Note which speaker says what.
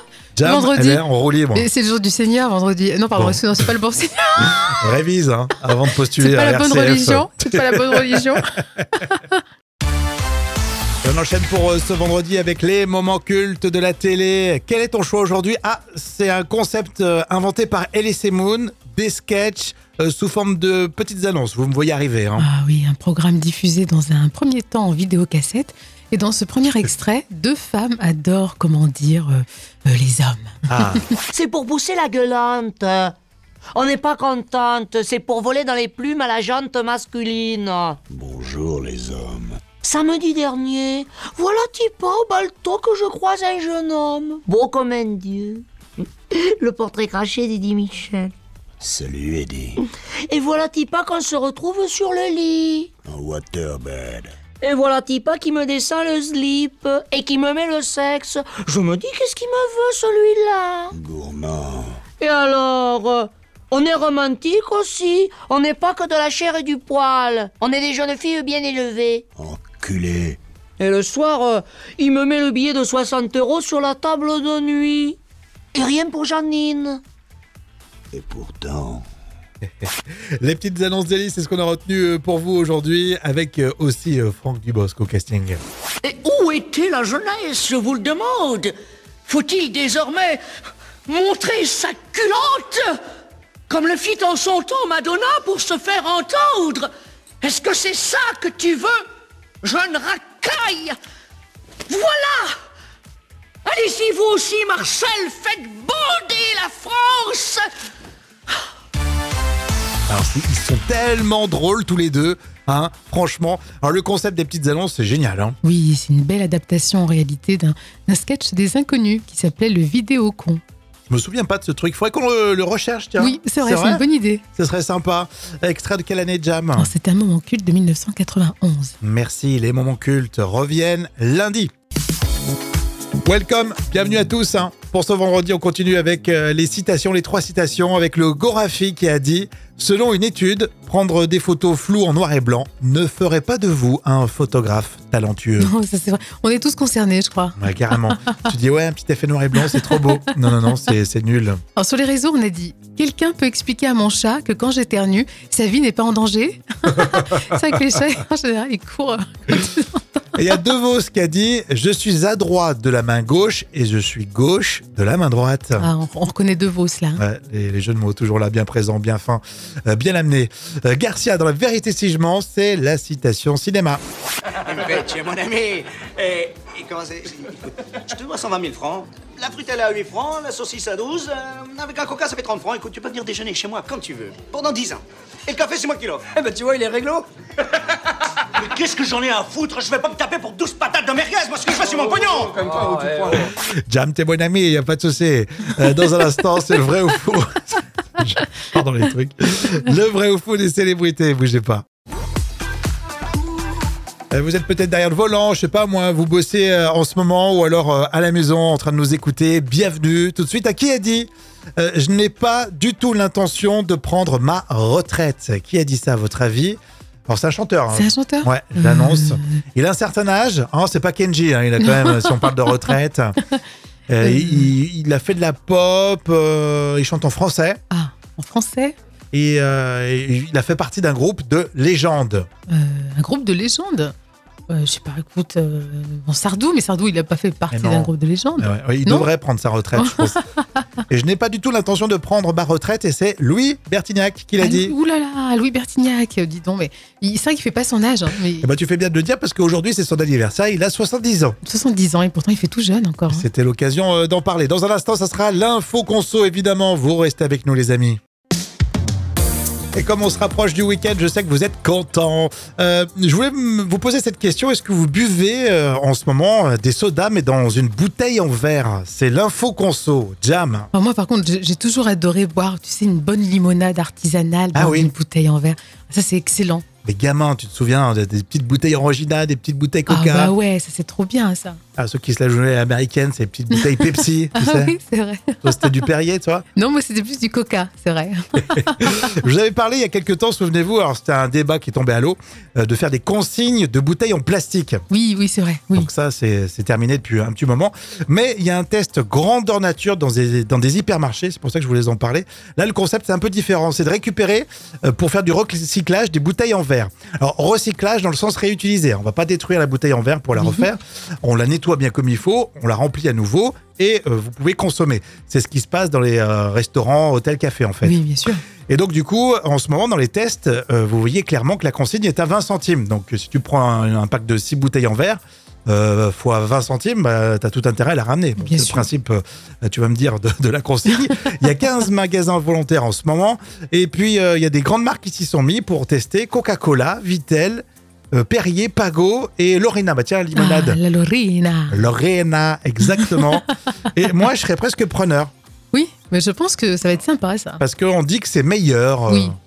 Speaker 1: Jam,
Speaker 2: Vendredi.
Speaker 1: elle est en roue libre.
Speaker 2: Mais C'est le jour du Seigneur, vendredi. Non, pardon,
Speaker 1: Bon.
Speaker 2: c'est non, c'est pas le bon Seigneur.
Speaker 1: Révise hein, avant de postuler
Speaker 2: C'est pas
Speaker 1: à
Speaker 2: la bonne
Speaker 1: RCF.
Speaker 2: religion. C'est pas la bonne religion.
Speaker 1: On enchaîne pour euh, ce vendredi avec les moments cultes de la télé. Quel est ton choix aujourd'hui Ah, c'est un concept euh, inventé par Elise Moon, des sketchs euh, sous forme de petites annonces. Vous me voyez arriver. Hein.
Speaker 2: Ah oui, un programme diffusé dans un premier temps en vidéocassette. Et dans ce premier extrait, deux femmes adorent, comment dire, euh, euh, les hommes.
Speaker 1: Ah,
Speaker 3: C'est pour pousser la gueulante. On n'est pas contente, c'est pour voler dans les plumes à la jante masculine.
Speaker 4: Bonjour les hommes.
Speaker 3: Samedi dernier, voilà Tipa au balto que je croise un jeune homme. Beau comme un dieu. Le portrait craché d'Eddie Michel.
Speaker 4: Salut Eddie.
Speaker 3: Et voilà Tipa qu'on se retrouve sur le lit.
Speaker 4: En waterbed.
Speaker 3: Et voilà Tipa qui me descend le slip et qui me met le sexe. Je me dis qu'est-ce qu'il me veut celui-là.
Speaker 4: Gourmand.
Speaker 3: Et alors euh, On est romantique aussi. On n'est pas que de la chair et du poil. On est des jeunes filles bien élevées.
Speaker 4: Enculé.
Speaker 3: Et le soir, euh, il me met le billet de 60 euros sur la table de nuit. Et rien pour Janine.
Speaker 4: Et pourtant.
Speaker 1: les petites annonces d'Elise, c'est ce qu'on a retenu euh, pour vous aujourd'hui, avec euh, aussi euh, Franck Dubosc au casting.
Speaker 5: Et où était la jeunesse, je vous le demande Faut-il désormais montrer sa culotte Comme le fit en son temps Madonna pour se faire entendre Est-ce que c'est ça que tu veux Jeune racaille Voilà Allez-y vous aussi Marcel, faites bander la France
Speaker 1: Alors, c'est- ils sont tellement drôles tous les deux, hein, franchement. Alors, le concept des petites annonces, c'est génial. Hein.
Speaker 2: Oui, c'est une belle adaptation en réalité d'un d'un sketch des inconnus qui s'appelait Le Vidéocon.
Speaker 1: Je me souviens pas de ce truc. Faudrait qu'on le, le recherche, tiens.
Speaker 2: Oui, c'est vrai, c'est une bonne idée.
Speaker 1: Ce serait sympa. Extrait de quelle année, Jam
Speaker 2: Alors, C'est un moment culte de 1991.
Speaker 1: Merci, les moments cultes reviennent lundi. Welcome, bienvenue à tous. hein. Pour ce vendredi, on continue avec euh, les citations, les trois citations, avec le Gorafi qui a dit Selon une étude, prendre des photos floues en noir et blanc ne ferait pas de vous un photographe talentueux.
Speaker 2: Non, ça, c'est vrai. On est tous concernés, je crois.
Speaker 1: Ouais, carrément. tu dis ouais, un petit effet noir et blanc, c'est trop beau. Non, non, non, c'est c'est nul.
Speaker 2: Alors, sur les réseaux, on a dit Quelqu'un peut expliquer à mon chat que quand j'éternue, sa vie n'est pas en danger C'est vrai que les chats, en général, ils courent.
Speaker 1: Et il y a DeVos qui a dit Je suis à droite de la main gauche et je suis gauche de la main droite.
Speaker 2: Ah, on, on reconnaît De Vos, là.
Speaker 1: Ouais, les, les jeux de mots toujours là, bien présents, bien fins, euh, bien amenés. Euh, Garcia, dans La vérité si je mens, c'est la citation cinéma.
Speaker 6: Mais Ah, tu es mon ami. Et, et comment c'est Je te dois 120 000 francs. La frutelle à 8 francs, la saucisse à 12. euh, avec un coca, ça fait 30 francs. Écoute, tu peux venir déjeuner chez moi quand tu veux. Pendant 10 ans. Et le café, c'est moi qui l'offre. Eh ben, tu vois, il est réglo. Mais qu'est-ce que j'en ai à foutre Je vais pas me taper pour 12 patates de merguez. Moi, ce que je fais, c'est mon pognon.
Speaker 1: Jam, t'es mon ami, il n'y a pas de souci. Euh, dans un instant, c'est le vrai ou faux. Je pars dans les trucs. Le vrai ou faux des célébrités, bougez pas. Euh, Vous êtes peut-être derrière le volant, je sais pas moi, vous bossez euh, en ce moment ou alors euh, à la maison en train de nous écouter. Bienvenue tout de suite à qui a dit euh, Je n'ai pas du tout l'intention de prendre ma retraite. Qui a dit ça à votre avis Alors c'est un chanteur. hein.
Speaker 2: C'est un chanteur Euh,
Speaker 1: Ouais, je
Speaker 2: Mmh.
Speaker 1: l'annonce. Il a un certain âge, hein, c'est pas Kenji, hein, il a quand même, si on parle de retraite. Euh, il, il a fait de la pop, euh, il chante en français
Speaker 2: Ah, en français
Speaker 1: et euh, et il a fait partie d'un groupe de légendes.
Speaker 2: Euh, Un groupe de légendes Euh, Je sais pas, écoute, euh, bon, Sardou, mais Sardou, il n'a pas fait partie
Speaker 1: non.
Speaker 2: d'un groupe de légendes.
Speaker 1: Ah ouais, ouais, il
Speaker 2: Non
Speaker 1: devrait prendre sa retraite, je pense. Et je n'ai pas du tout l'intention de prendre ma retraite. Et c'est Louis Bertignac qui l'a
Speaker 2: Ah,
Speaker 1: dit.
Speaker 2: Louis- Ouh là là, Louis Bertignac, euh, dis donc, mais il- c'est vrai qu'il fait pas son âge, hein, mais
Speaker 1: Eh ben, tu fais bien de le dire parce qu'aujourd'hui, c'est son anniversaire. Il a 70 ans.
Speaker 2: 70 ans et pourtant il fait tout jeune encore. hein.
Speaker 1: C'était l'occasion euh, d'en parler. Dans un instant, ça sera l'info conso, évidemment. Vous restez avec nous, les amis. Et comme on se rapproche du week-end, je sais que vous êtes contents. Euh, je voulais mm, vous poser cette question. Est-ce que vous buvez euh, en ce moment euh, des sodas, mais dans une bouteille en verre C'est l'info conso, jam.
Speaker 2: Alors moi, par contre, j'ai j'ai toujours adoré boire, tu sais, une bonne limonade artisanale
Speaker 1: Ah
Speaker 2: dans
Speaker 1: oui.
Speaker 2: une bouteille en verre. Ça, c'est excellent.
Speaker 1: Les gamins, tu te souviens, des des petites bouteilles Orangina, des petites bouteilles Coca.
Speaker 2: Ah bah ouais, ça c'est trop bien ça.
Speaker 1: Ah, ceux qui se la jouaient à l'américaine, c'est les petites bouteilles Pepsi, tu
Speaker 2: Ah
Speaker 1: sais.
Speaker 2: oui, c'est vrai.
Speaker 1: Toi, c'était du Perrier, toi.
Speaker 2: Non, moi c'était plus du coca, c'est vrai.
Speaker 1: Je vous avais parlé il y a quelques temps, souvenez-vous, alors c'était un débat qui tombait à l'eau, euh, de faire des consignes de bouteilles en plastique.
Speaker 2: Oui, oui, c'est vrai. Oui.
Speaker 1: Donc ça, c'est c'est terminé depuis un petit moment. Mais il y a un test grandeur nature dans des, dans des hypermarchés, c'est pour ça que je voulais en parler. Là, le concept, c'est un peu différent. C'est de récupérer, euh, pour faire du recyclage, des bouteilles en verre. Alors, recyclage dans le sens réutilisé. On va pas détruire la bouteille en verre pour la refaire. On la nettoie bien comme il faut, on la remplit à nouveau et euh, vous pouvez consommer. C'est ce qui se passe dans les euh, restaurants, hôtels, cafés, en fait.
Speaker 2: Oui, bien sûr.
Speaker 1: Et donc, du coup, en ce moment, dans les tests, euh, vous voyez clairement que la consigne est à 20 centimes. Donc, si tu prends un, un pack de 6 bouteilles en verre, euh, fois 20 centimes, bah, t'as tout intérêt à la ramener. Bon,
Speaker 2: Bien
Speaker 1: c'est le
Speaker 2: sûr.
Speaker 1: principe, euh, tu vas me dire, de, de la consigne. il y a 15 magasins volontaires en ce moment. Et puis, euh, il y a des grandes marques qui s'y sont mis pour tester Coca-Cola, Vitel, euh, Perrier, Pago et Lorena. Bah, tiens, limonade.
Speaker 2: Ah, la Lorina.
Speaker 1: Lorena, exactement. et moi, je serais presque preneur
Speaker 2: Oui, mais je pense que ça va être sympa ça.
Speaker 1: parce qu'on dit que c'est meilleur. euh,
Speaker 2: Oui.